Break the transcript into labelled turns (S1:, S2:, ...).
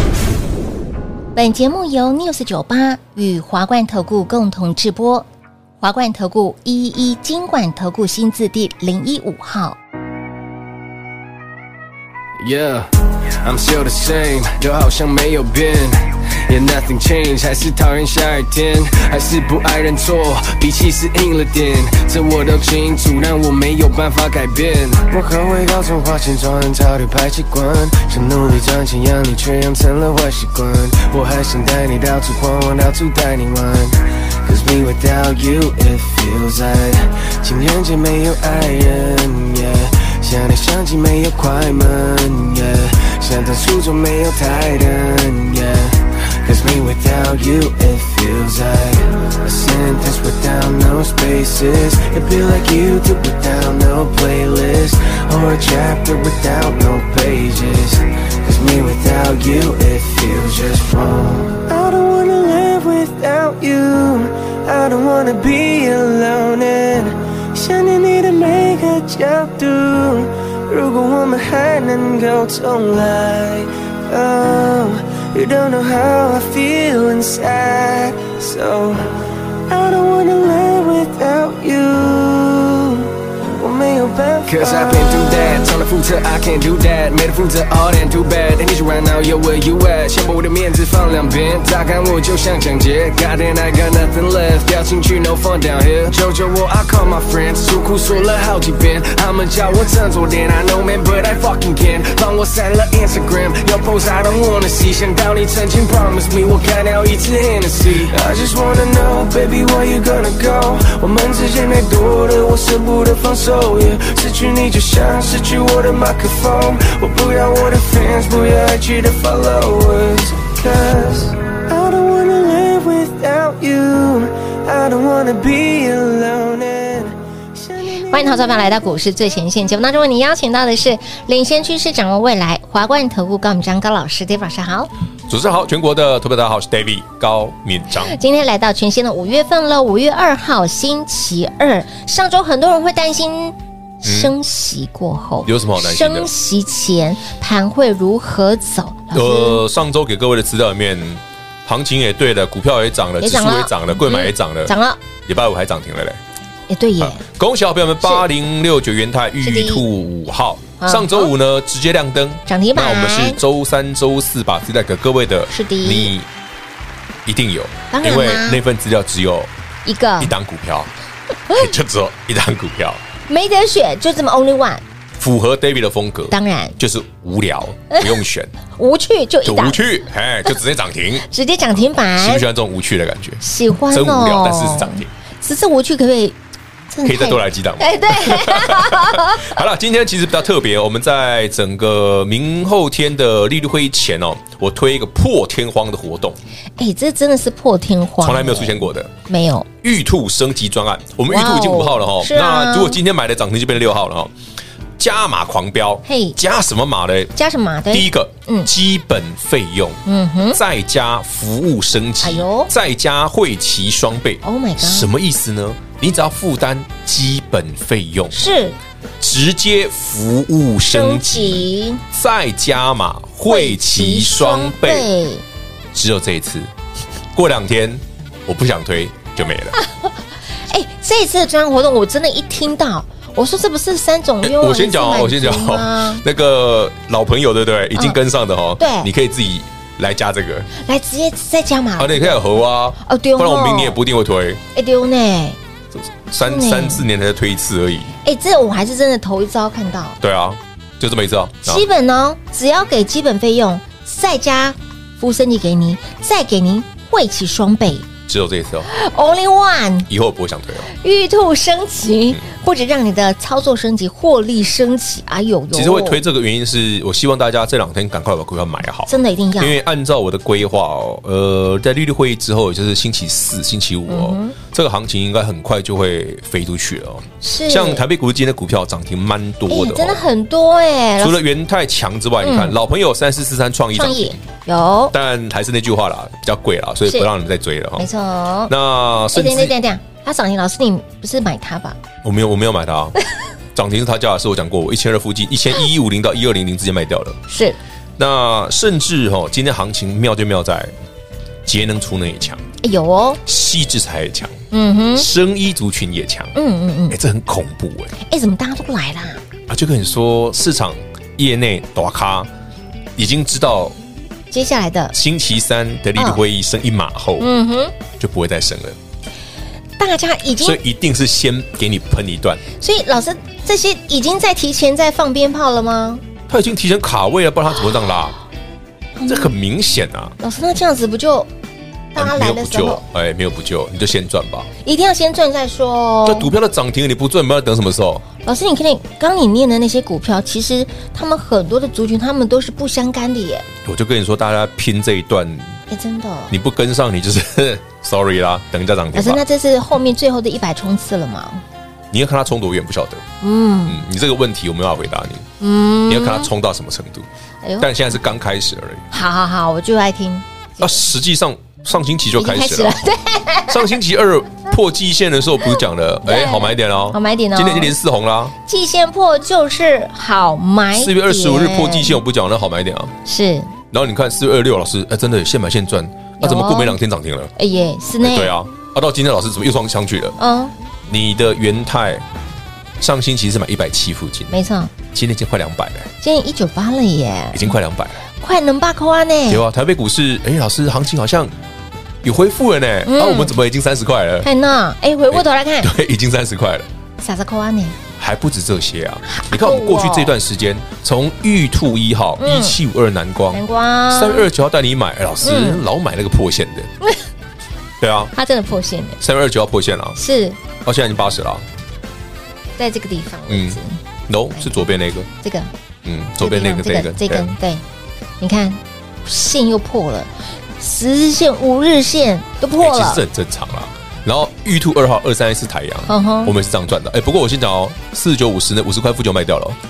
S1: 本节目由 News 九八与华冠投顾共同制播，华冠投顾一一金管投顾新字第零一五号。
S2: Yeah, I'm still the same，就好像没有变。Yeah, nothing changed，还是讨厌下雨天，还是不爱认错，脾气是硬了点，这我都清楚，但我没有办法改变。我很会高中花钱，装很潮的排气管，想努力赚钱养你，却养成了坏习惯。我还想带你到处晃晃，到处带你玩。Cause me without you, it feels like 情人节没有爱人，yeah 想你想起没有快门，yeah 想当初就没有台灯，yeah Cause me without you, it feels like a sentence without no spaces It'd be like YouTube without no playlist Or a chapter without no pages Cause me without you, it feels just wrong I don't wanna live without you I don't wanna be alone and 想念你的每个角度。如果我们还能够重来，Oh, you don't know how I feel inside. So I don't wanna live without you. 我没有办法。Cause I've been through that，尝了负责，I can't do that，没人负责，all that too bad。And it's right now, yo, where you at？先把我的面子放两边，榨干我就像抢劫。God damn, I got nothing left，掉进去 no fun down here。救救我，I call my friends，诉苦说了好几遍，他们叫我振作点。I know man, but I fucking can。帮我删了 Instagram，要 post I don't wanna see。想到你曾经 promise me，我干掉一次 Hennessy。I just wanna know, baby, where you gonna go？我们之间太多的，我舍不得放手。yeah 失去你就像失去我的麦克风，我不要我的 fans，不要爱去的 followers。Cause I don't wanna live without you, I don't wanna be alone. and
S1: 欢迎投资者朋友来到股市最前线节目当中，为您邀请到的是领先趋势、掌握未来华冠投顾高敏章高老师，David 老师好。
S3: 主持人好，全国的投票大家好，我是 David 高敏章。
S1: 今天来到全新的五月份了，五月二号星期二。上周很多人会担心升息过后、
S3: 嗯有什么好担心的
S1: 升息前盘会如何走？老师，
S3: 呃，上周给各位的资料里面，行情也对了，股票也涨了，
S1: 也
S3: 指
S1: 涨
S3: 数
S1: 了嗯
S3: 也涨了，贵买也涨了，
S1: 涨了，
S3: 礼拜五还涨停了嘞。
S1: 也对
S3: 啊
S1: 耶，
S3: 恭喜好朋友们，八零六九元泰
S1: 是第
S3: 玉
S1: 一
S3: 兔五号，
S1: 嗯
S3: 上周五呢直接亮灯
S1: 涨停板
S3: 那我们是周三、周四把资料给各位的，
S1: 是第一
S3: 你一定有，
S1: 当然
S3: 因为
S1: 啦哦
S3: 那份资料只有
S1: 一个哎
S3: 一档股票， 就只有一档股票，
S1: 没得选，就这么 only one。
S3: 符合 David 的风格，
S1: 当然
S3: 就是无聊，不用选。
S1: 无趣就一哎
S3: 就
S1: 档
S3: 无，趣，哎，就直接涨停。
S1: 直接涨停板。
S3: 喜不喜欢这种无趣的感觉？
S1: 喜欢
S3: 真
S1: 哦，
S3: 无聊，但是是涨停，
S1: 此次无趣可不可以？真的
S3: 可以再
S1: 太
S3: 多来几档吗。
S1: 哎，对，
S3: 好了，今天其实比较特别，我们在整个明后天的利率会议前哦，我推一个破天荒的活动，
S1: 哎，这真的是破天荒，
S3: 从来没有出，现过的
S1: 没有，
S3: 玉兔升级专案。我们玉
S1: 哇哦
S3: 兔已经五号了哈，
S1: 是啊
S3: 那如果今天买的涨停就变成六号了哈。加码狂飙
S1: 嘿，
S3: 加什么码嘞？
S1: 加什么？对
S3: 第一个，
S1: 嗯
S3: 基本费用，
S1: 嗯哼，
S3: 再加服务升级，
S1: 哎呦
S3: 再加会期双倍
S1: Oh my god
S3: 什么意思呢？你只要负担基本费用，
S1: 是
S3: 直接服务升
S1: 升
S3: 级，
S1: 级
S3: 再加码会期双倍，，只有这一次。过两天我不想推就没了。
S1: 哎，这一次的专案活动，我真的一听到，我说这不是三种
S3: 哎
S1: 愿望？
S3: 我先讲哦，我先讲
S1: 一次满足
S3: 哦
S1: 吗，
S3: 那个老朋友对不对？已经
S1: 嗯
S3: 跟上的哦，
S1: 对
S3: 你可以自己来加这个，
S1: 来直接再加码
S3: 好，，那你可以合啊，
S1: 哦对哦
S3: 不然我明年也不一定会推，
S1: 哎丢呢？
S3: 三
S1: 是呢
S3: 三四年才推一次而已。
S1: 哎，这我还是真的头一遭看到，
S3: 对啊，就这么一次啊。
S1: 基本哦，只要给基本费用，再加服务升级给您，再给您会期双倍，
S3: 只有这一次哦，
S1: Only One
S3: 以后不会想退哦。
S1: 玉兔升
S3: 嗯
S1: 级，不止让你的操作升级，获利升级，哎呦呦！
S3: 其实会推这个原因是我希望大家这两天赶快把股票买好，
S1: 真的啊一定要
S3: 因为按照我的规划哦，呃，在利率会议之后，也就是星期四、星期五哦，
S1: 嗯
S3: 这个行情应该很快就会飞出去了、哦。
S1: 是
S3: 像台北股市今天的股票涨停蛮多
S1: 哎
S3: 的、哦，
S1: 真的很多哎、
S3: 除了元泰强之外，你看老朋友三四四三创意涨
S1: 创
S3: 停
S1: 意，有，
S3: 但还是那句话啦，比较贵啦，所以
S1: 是
S3: 不让你们再追了哈、
S1: 没
S3: 哦。
S1: 错。哎，
S3: 那甚
S1: 等等
S3: 至
S1: 等等，他涨停，老师你不是买它吧？
S3: 我没有我没有买它、啊， 涨停是他价的，是我讲过，我一千二附近，一千一一五零到一二零零之间卖掉了。
S1: 是
S3: 那甚至哈、哦，今天行情妙就妙在节能储能也强，
S1: 哎有哦，
S3: 细制材也强，
S1: 嗯哼，
S3: 生医族群也强，
S1: 嗯嗯
S3: 哎、这很恐怖哎、
S1: 嗯，哎，怎么大家都来啦？
S3: 啊，就跟你说，市场业内大咖已经知道
S1: 接下来的，
S3: 星期三的利率会议升一码后，
S1: 嗯哼，
S3: 就不会再升了，
S1: 大家已经
S3: 所以，一定是先给你喷一段。
S1: 所以老师这些已经在提前在放鞭炮了吗？
S3: 他已经提前卡位了，不然他怎么这样拉？
S1: 嗯
S3: 这很明显啊，
S1: 老师，那这样子不就大家
S3: 啊没
S1: 来
S3: 有
S1: 的
S3: 补
S1: 时
S3: 救
S1: 候，，
S3: 哎，没有补救，你就先赚吧。
S1: 一定要先赚再说
S3: 这
S1: 哦？
S3: 股票的涨停你不赚，你们要等什么时候？
S1: 老师，你看你刚刚你念的那些股票，其实他们很多的族群，他们都是不相干的耶。
S3: 我就跟你说，大家拼这一段，
S1: 哎，真的。
S3: 你不跟上，你就是 sorry 啦，等人家涨
S1: 老
S3: 停
S1: 师，那
S3: 吧。
S1: 这是后面最后的一百冲刺了吗？
S3: 你要看他冲多远，不晓得。
S1: 嗯
S3: 嗯，你这个问题我没办法回答你，
S1: 嗯
S3: 你要看他冲到什么程度。
S1: 哎呦，
S3: 但现在是刚开始而已。
S1: 好好好，我就爱听，
S3: 啊，实际上上星期就
S1: 已经
S3: 开
S1: 开
S3: 始
S1: 始
S3: 了
S1: 了。， 对，
S3: 上星期二破季线的时候，不是讲了，
S1: 对
S3: 哎，好买一点哦，
S1: 好买一点哦
S3: 今天已经连四红啦，
S1: 季线破就是好买。
S3: 四月二十五日破季线，我不讲了，好买一点啊。
S1: 是，
S3: 然后你看四月二六，老师，哎，真的现买现赚，
S1: 有
S3: 那、
S1: 哦
S3: 怎么过没两天涨停了？
S1: 哎耶，是
S3: 哎
S1: 内
S3: 对，啊，啊，到今天老师怎么又双枪去了？
S1: 嗯，
S3: 你的元泰上星期是买一百七附近，
S1: 没嗯错，
S3: 今天已经快两百了，
S1: 今天一九八了耶
S3: 已，经快两百了。
S1: 快能八扣啊呢，
S3: 有啊，台北股市，哎，老师行情好像有恢复了呢。
S1: 嗯
S3: 啊，我们怎么已经三十块了？
S1: 看那，哎，回过头来看，
S3: 对，已经三十块了。
S1: 傻子扣啊呢，
S3: 还不止这些啊！你看我们过去这段时间，从玉兔一号一
S1: 嗯
S3: 七五二南光，
S1: 南瓜
S3: 三月二九号带你买，哎老师
S1: 嗯
S3: 老买那个破 线的，对啊，
S1: 它真的破线了，
S3: 三月二九号破线了啊，
S1: 是
S3: 哦，现在已经八十了啊。
S1: 在这个地方位
S3: 嗯
S1: 置，
S3: ，no 是左边那个，
S1: 这个
S3: 嗯，左边那个
S1: 这
S3: 这
S1: 个
S3: 个
S1: 这根，对，你看线又破了，十日线、五日线都
S3: 对哎
S1: 破
S3: 其实这
S1: 了，
S3: 很正常啦。然后玉兔二号二三四台
S1: 嗯
S3: 阳，
S1: 哼
S3: 我们也是这样赚的。哎，不过我先讲哦，四十九五十那五十块附近卖掉了哦，